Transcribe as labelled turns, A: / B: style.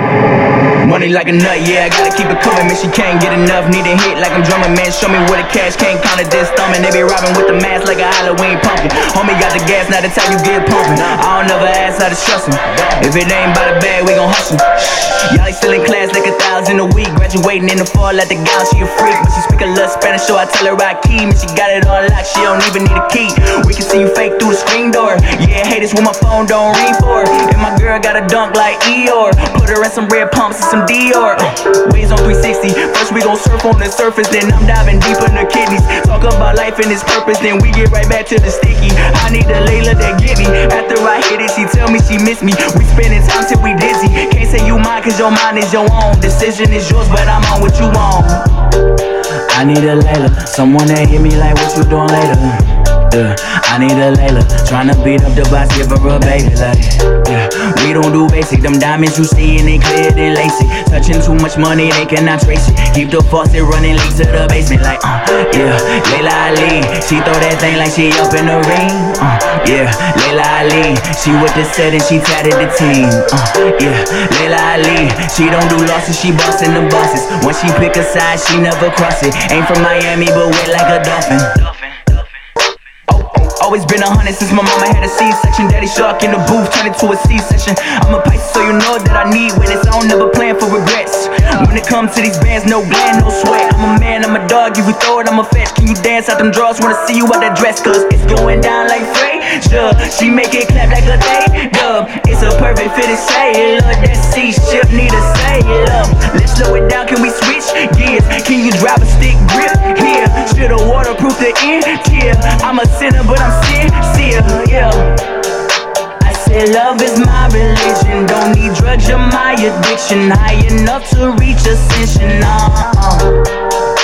A: Money like a nut, yeah, I gotta keep it coming, man. She can't get enough, need a hit like I'm drumming, man. Show me where the cash can't count it, this thumbing. They be robbing with the mask like a Halloween pumpkin. Homie got the gas, now that's how you get pumping. I don't never ask how to trust him. If it ain't by the bag, we gon' hustle. Y'all ain't still in class like a thousand a week. Graduating in the fall at the gal, she a freak. When she speak a little Spanish, so I tell her I key. Man, she got it all locked, she don't even need a key. We can see you fake through the screen door. Yeah, haters when my phone don't read for it. And my girl got a dunk like Eeyore. Put her in some red pumps and some Dior. Uh, Waves on 360. First we gon' surf on the surface, then I'm diving deep in the kidneys. Talk about life and its purpose, then we get right back to the sticky. I need a Layla that get me. After I hit it, she tell me she miss me. We spending time till we dizzy. Can't say you mine, cause your mind is your own. Decision is yours, but I'm on what you want. I need a Layla, someone to hit me like what you doing later. Yeah, I need a Layla, tryna beat up the boss, give her a baby like. Yeah, we don't do basic, them diamonds you see and they clear than lacy. Touching too much money, they cannot trace it. Keep the faucet running leak to the basement like. Uh, yeah, Layla Ali, she throw that thing like she up in the ring. Uh, yeah, Layla Ali, she with the set and she tatted the team. Uh, yeah, Layla Ali, she don't do losses, she bossing the bosses. When she pick a side, she never cross it. Ain't from Miami, but wet like a dolphin. Oh, oh, Always been a hundred since my mama had a C-section. Daddy shark in the booth turned it to a C-section. I'm a Pisces, so you know that I need witness. I don't never plan for regrets. When it comes to these bands, no gland, no sweat. I'm a man, I'm a dog. If you throw it, I'm a fetch. Can you dance out them drawers? Wanna see you out that dress? Cause it's going down like Frazier. She make it clap like a day dub. It's a perfect fit and sailor. That sea ship need a sailor. Let's slow it down. Can we switch gears? Can you drive a stick grip here? Should've waterproof the interior. I'm a sinner, but I'm sincere. Yeah. I said love is my religion. Don't need drugs or my addiction. High enough to reach ascension. Uh-uh.